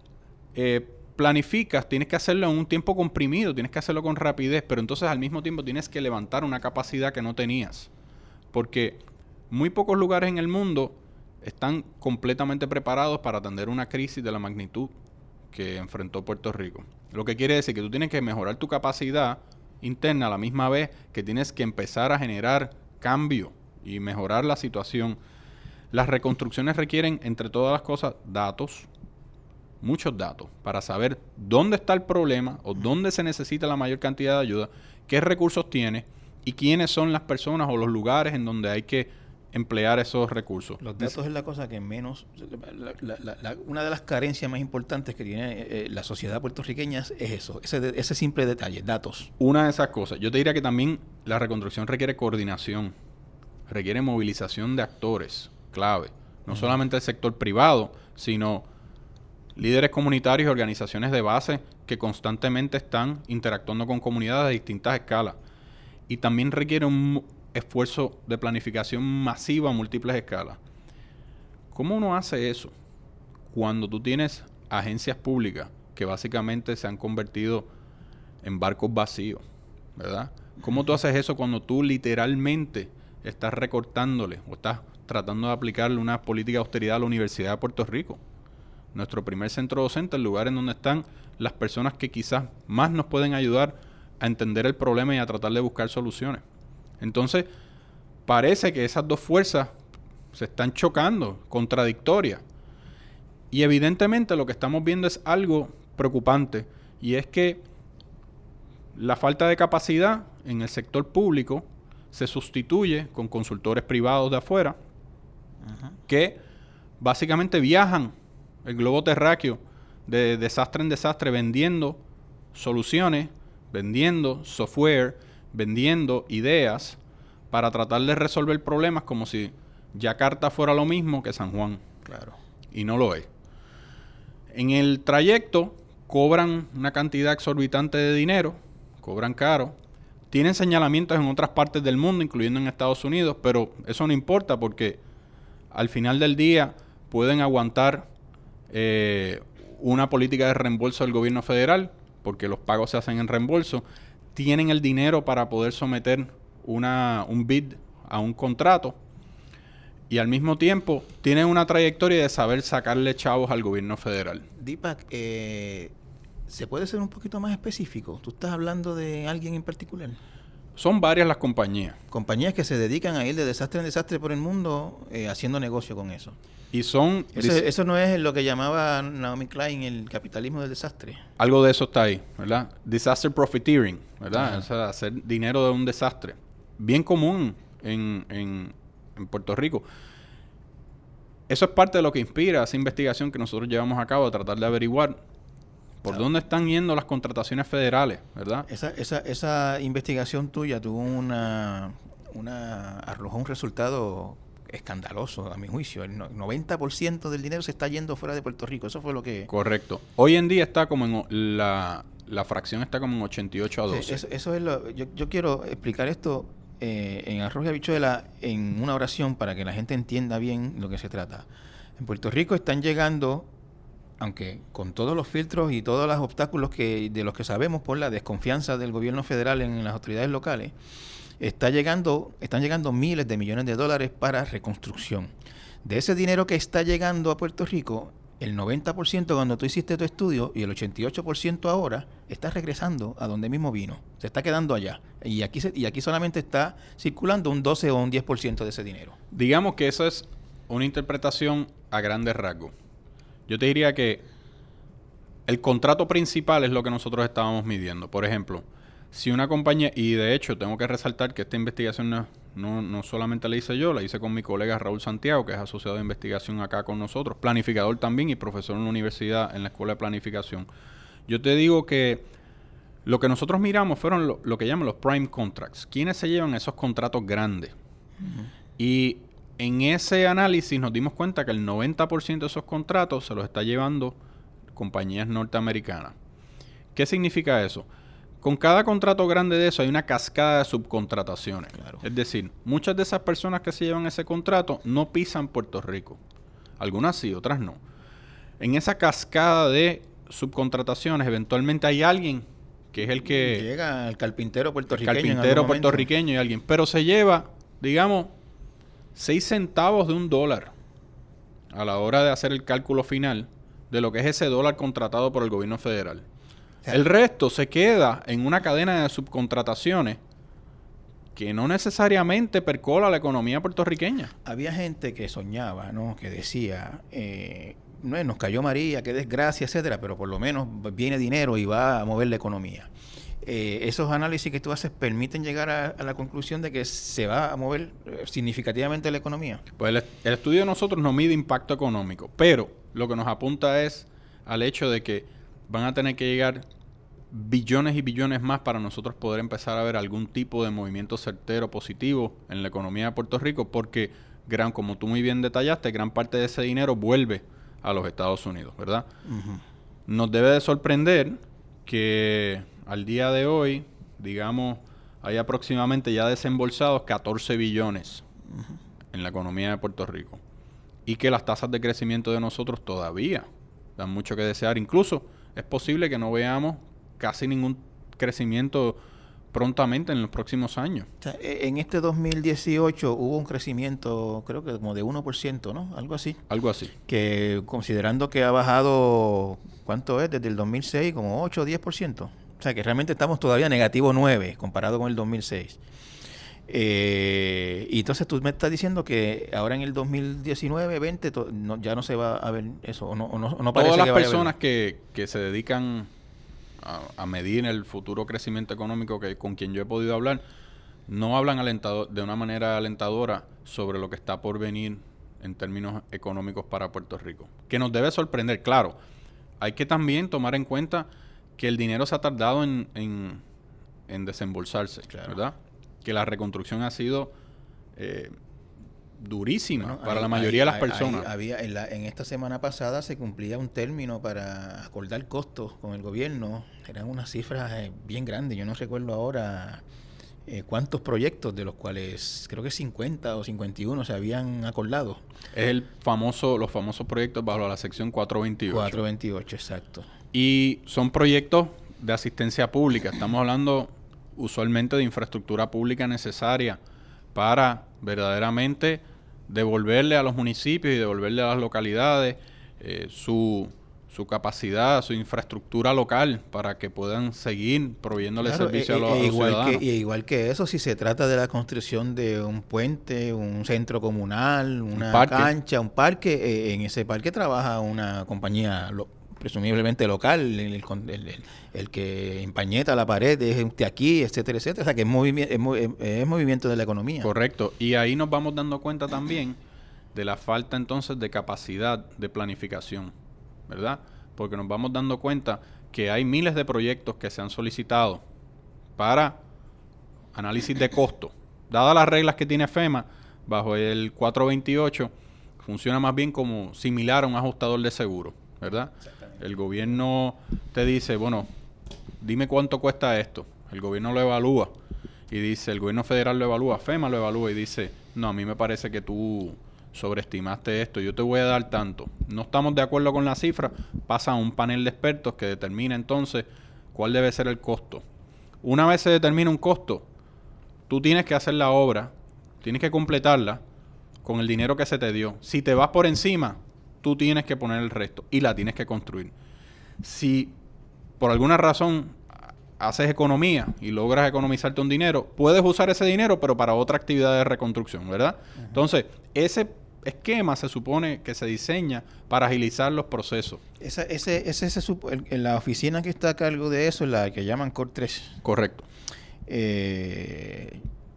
eh, planificas, tienes que hacerlo en un tiempo comprimido, tienes que hacerlo con rapidez, pero entonces al mismo tiempo tienes que levantar una capacidad que no tenías. Porque muy pocos lugares en el mundo están completamente preparados para atender una crisis de la magnitud que enfrentó Puerto Rico. Lo que quiere decir que tú tienes que mejorar tu capacidad interna a la misma vez que tienes que empezar a generar cambio y mejorar la situación. Las reconstrucciones requieren, entre todas las cosas, datos, muchos datos, para saber dónde está el problema o dónde se necesita la mayor cantidad de ayuda, qué recursos tiene y quiénes son las personas o los lugares en donde hay que emplear esos recursos. Los datos es la cosa que menos, una de las carencias más importantes que tiene eh, la sociedad puertorriqueña es eso, ese, ese simple detalle, datos. Una de esas cosas. Yo te diría que también la reconstrucción requiere coordinación, requiere movilización de actores clave, no solamente el sector privado, sino líderes comunitarios y organizaciones de base que constantemente están interactuando con comunidades de distintas escalas. Y también requiere un esfuerzo de planificación masiva a múltiples escalas. ¿Cómo uno hace eso? Cuando tú tienes agencias públicas que básicamente se han convertido en barcos vacíos, ¿verdad? ¿Cómo tú haces eso cuando tú literalmente estás recortándole o estás tratando de aplicarle una política de austeridad a la Universidad de Puerto Rico? Nuestro primer centro docente, el lugar en donde están las personas que quizás más nos pueden ayudar a entender el problema y a tratar de buscar soluciones. Entonces, parece que esas dos fuerzas se están chocando, contradictorias. Y evidentemente lo que estamos viendo es algo preocupante, y es que la falta de capacidad en el sector público se sustituye con consultores privados de afuera que básicamente viajan el globo terráqueo de desastre en desastre vendiendo soluciones, vendiendo software, vendiendo ideas para tratar de resolver problemas como si Yakarta fuera lo mismo que San Juan. Claro. Y no lo es. En el trayecto cobran una cantidad exorbitante de dinero, cobran caro, tienen señalamientos en otras partes del mundo, incluyendo en Estados Unidos, pero eso no importa porque al final del día pueden aguantar eh, una política de reembolso del gobierno federal, porque los pagos se hacen en reembolso, tienen el dinero para poder someter una, un bid a un contrato y al mismo tiempo tienen una trayectoria de saber sacarle chavos al gobierno federal. Deepak, eh, ¿se puede ser un poquito más específico? ¿Tú estás hablando de alguien en particular? Son varias las compañías. Compañías que se dedican a ir de desastre en desastre por el mundo eh, haciendo negocio con eso. Y son... Eso, no es lo que llamaba Naomi Klein el capitalismo del desastre. Algo de eso está ahí, ¿verdad? Disaster profiteering, ¿verdad? O sea, hacer dinero de un desastre. Bien común en, en, en Puerto Rico. Eso es parte de lo que inspira esa investigación que nosotros llevamos a cabo, a tratar de averiguar por dónde están yendo las contrataciones federales, ¿verdad? Esa, esa, esa investigación tuya tuvo una, una arrojó un resultado escandaloso, a mi juicio. El 90% del dinero se está yendo fuera de Puerto Rico. Eso fue lo que... Correcto. Hoy en día está como en... La, la fracción está como en 88 a 12. eso, es lo... Yo, yo quiero explicar esto eh, en arroz y habichuela en una oración para que la gente entienda bien lo que se trata. En Puerto Rico están llegando, aunque con todos los filtros y todos los obstáculos que de los que sabemos por la desconfianza del gobierno federal en las autoridades locales, está llegando, están llegando miles de millones de dólares para reconstrucción. De ese dinero que está llegando a Puerto Rico, el 90% cuando tú hiciste tu estudio y el 88% ahora está regresando a donde mismo vino. Se está quedando allá. Y aquí, y aquí solamente está circulando un 12 o un 10% de ese dinero. Digamos que eso es una interpretación a grandes rasgos. Yo te diría que el contrato principal es lo que nosotros estábamos midiendo. Por ejemplo, si una compañía, y de hecho tengo que resaltar que esta investigación no, no, solamente la hice yo, la hice con mi colega Raúl Santiago, que es asociado de investigación acá con nosotros, planificador también y profesor en la universidad, en la escuela de planificación. Yo te digo que lo que nosotros miramos fueron lo, que llaman los prime contracts. ¿Quiénes se llevan esos contratos grandes? Y en ese análisis nos dimos cuenta que el 90% de esos contratos se los está llevando compañías norteamericanas. ¿Qué significa eso? Con cada contrato grande de eso hay una cascada de subcontrataciones. Es decir, muchas de esas personas que se llevan ese contrato no pisan Puerto Rico. Algunas sí, otras no. En esa cascada de subcontrataciones, eventualmente hay alguien que es el que... Llega el carpintero puertorriqueño. El carpintero puertorriqueño y alguien. Pero se lleva, digamos, 6 centavos de un dólar a la hora de hacer el cálculo final de lo que es ese dólar contratado por el gobierno federal. El resto se queda en una cadena de subcontrataciones que no necesariamente percola la economía puertorriqueña. Había gente que soñaba, ¿no? Que decía, eh, no, nos cayó María, qué desgracia, etcétera, pero por lo menos viene dinero y va a mover la economía. Eh, esos análisis que tú haces permiten llegar a, la conclusión de que se va a mover eh, significativamente la economía. Pues el, el, estudio de nosotros no mide impacto económico, pero lo que nos apunta es al hecho de que van a tener que llegar billones y billones más para nosotros poder empezar a ver algún tipo de movimiento certero positivo en la economía de Puerto Rico, porque gran, como tú muy bien detallaste, gran parte de ese dinero vuelve a los Estados Unidos, ¿verdad? Nos debe de sorprender que al día de hoy, digamos, hay aproximadamente ya desembolsados 14 billones en la economía de Puerto Rico y que las tasas de crecimiento de nosotros todavía dan mucho que desear. Incluso es posible que no veamos casi ningún crecimiento prontamente en los próximos años. E, en este 2018 hubo un crecimiento, creo que como de 1%, ¿no? Algo así. Algo así. Que considerando que ha bajado, ¿cuánto es? Desde el 2006, como 8 o 10%. O sea que realmente estamos todavía negativo 9 comparado con el 2006. Eh, y entonces tú me estás diciendo que ahora en el 2019, 20, ya no se va a ver eso, o no, o no, parece Todas las personas que, que se dedican a, medir el futuro crecimiento económico que con quien yo he podido hablar, no hablan alentado, de una manera alentadora sobre lo que está por venir en términos económicos para Puerto Rico. Que nos debe sorprender, claro. Hay que también tomar en cuenta que el dinero se ha tardado en, en, desembolsarse, ¿verdad? Que la reconstrucción ha sido eh, durísima para la mayoría de las personas. había en, la, en, esta semana pasada se cumplía un término para acordar costos con el gobierno. Eran unas cifras eh, bien grandes. Yo no recuerdo ahora eh, cuántos proyectos, de los cuales creo que 50 o 51 se habían acordado. Es el famoso, los famosos proyectos bajo la sección 428. 428, exacto. Y son proyectos de asistencia pública. Estamos hablando usualmente de infraestructura pública necesaria para verdaderamente devolverle a los municipios y devolverle a las localidades eh, su, su capacidad, su infraestructura local para que puedan seguir proveyéndole servicio a, e, los, e igual ciudadanos. Que, y igual que eso, si se trata de la construcción de un puente, un centro comunal, una cancha, un parque, eh, en ese parque trabaja una compañía presumiblemente local, el, el, que empañeta la pared es de aquí, etcétera, etcétera. O sea, que es, movimiento, es, movimiento de la economía. Correcto. Y ahí nos vamos dando cuenta también de la falta entonces de capacidad de planificación, ¿verdad? Porque nos vamos dando cuenta que hay miles de proyectos que se han solicitado para análisis de costo. Dadas las reglas que tiene FEMA, bajo el 428, funciona más bien como similar a un ajustador de seguro, ¿verdad? El gobierno te dice, bueno, dime cuánto cuesta esto. El gobierno lo evalúa y dice, el gobierno federal lo evalúa, FEMA lo evalúa y dice, no, a mí me parece que tú sobreestimaste esto, yo te voy a dar tanto. No estamos de acuerdo con la cifra, pasa a un panel de expertos que determina entonces cuál debe ser el costo. Una vez se determina un costo, tú tienes que hacer la obra, tienes que completarla con el dinero que se te dio. Si te vas por encima, tú tienes que poner el resto y la tienes que construir. Si por alguna razón haces economía y logras economizarte un dinero, puedes usar ese dinero, pero para otra actividad de reconstrucción, ¿verdad? Entonces, ese esquema se supone que se diseña para agilizar los procesos. Esa, ese, ese, ese, en la oficina que está a cargo de eso es la que llaman COR 3. Correcto. Eh,